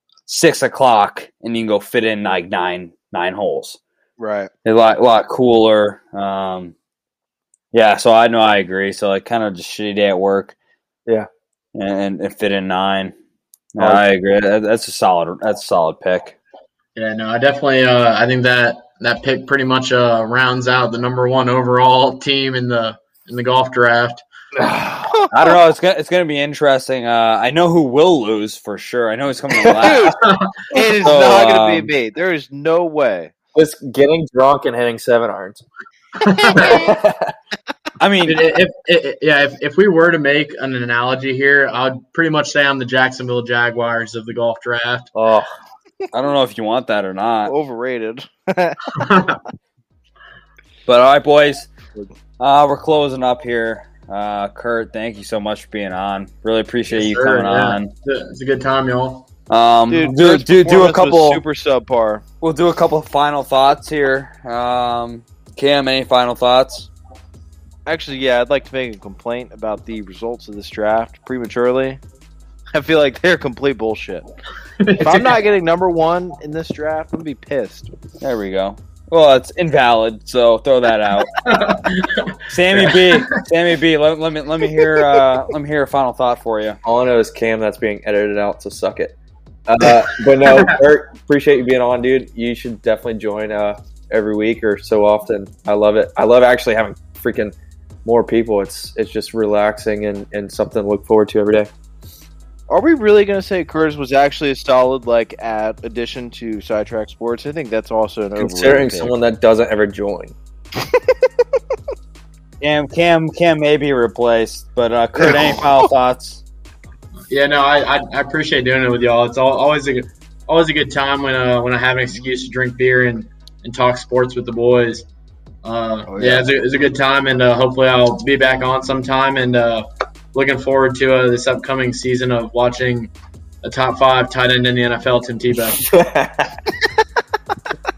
six o'clock and you can go fit in like nine nine holes. Right. A lot a lot cooler. Um, yeah, so I know I agree. So like kind of just shitty day at work. Yeah. and, and fit in nine. No, Oh. I agree. That, that's a solid. That's a solid pick. yeah, no, I definitely uh, I think that that pick pretty much uh, rounds out the number one overall team in the in the golf draft. I don't know. It's gonna it's gonna be interesting. Uh, I know who will lose for sure. I know he's coming in last. It is So, not going to um, be me. There is no way. Just getting drunk and hitting seven irons. I mean, Dude, if, if, yeah, if, if we were to make an analogy here, I'd pretty much say I'm the Jacksonville Jaguars of the golf draft. Oh, I don't know if you want that or not. Overrated. But all right, boys, uh, we're closing up here. Uh, Kurt, thank you so much for being on. Really appreciate Yes, you sir, coming yeah. on. It's a, good time, y'all. Um, Dude, do, do, do a couple. super subpar. We'll do a couple final thoughts here. Um, Cam, any final thoughts? Actually, yeah, I'd like to make a complaint about the results of this draft prematurely. I feel like they're complete bullshit. If I'm not getting number one in this draft, I'm gonna be pissed. There we go. Well, it's invalid, so throw that out. Sammy B, Sammy B, let, let me let me hear uh, let me hear a final thought for you. all I know is Cam that's being edited out, so suck it. Uh, but no, Kurt, appreciate you being on, dude. You should definitely join uh, every week or so often. I love it. I love actually having freaking more people. It's it's just relaxing and, and something to look forward to every day. Are we really gonna say Curtis was actually a solid like at addition to sidetrack sports? I think that's also an Considering overrated pick. someone that doesn't ever join. Cam, Cam, Cam may be replaced, but uh, Kurt, any final thoughts? Yeah, no, I, I, I appreciate doing it with y'all. It's all, always a good, always a good time when uh, when I have an excuse to drink beer and, and talk sports with the boys. Uh, Oh, yeah, yeah. it's a, it's a good time, and uh, hopefully I'll be back on sometime. And uh, looking forward to uh, this upcoming season of watching a top five tight end in the NFL, Tim Tebow.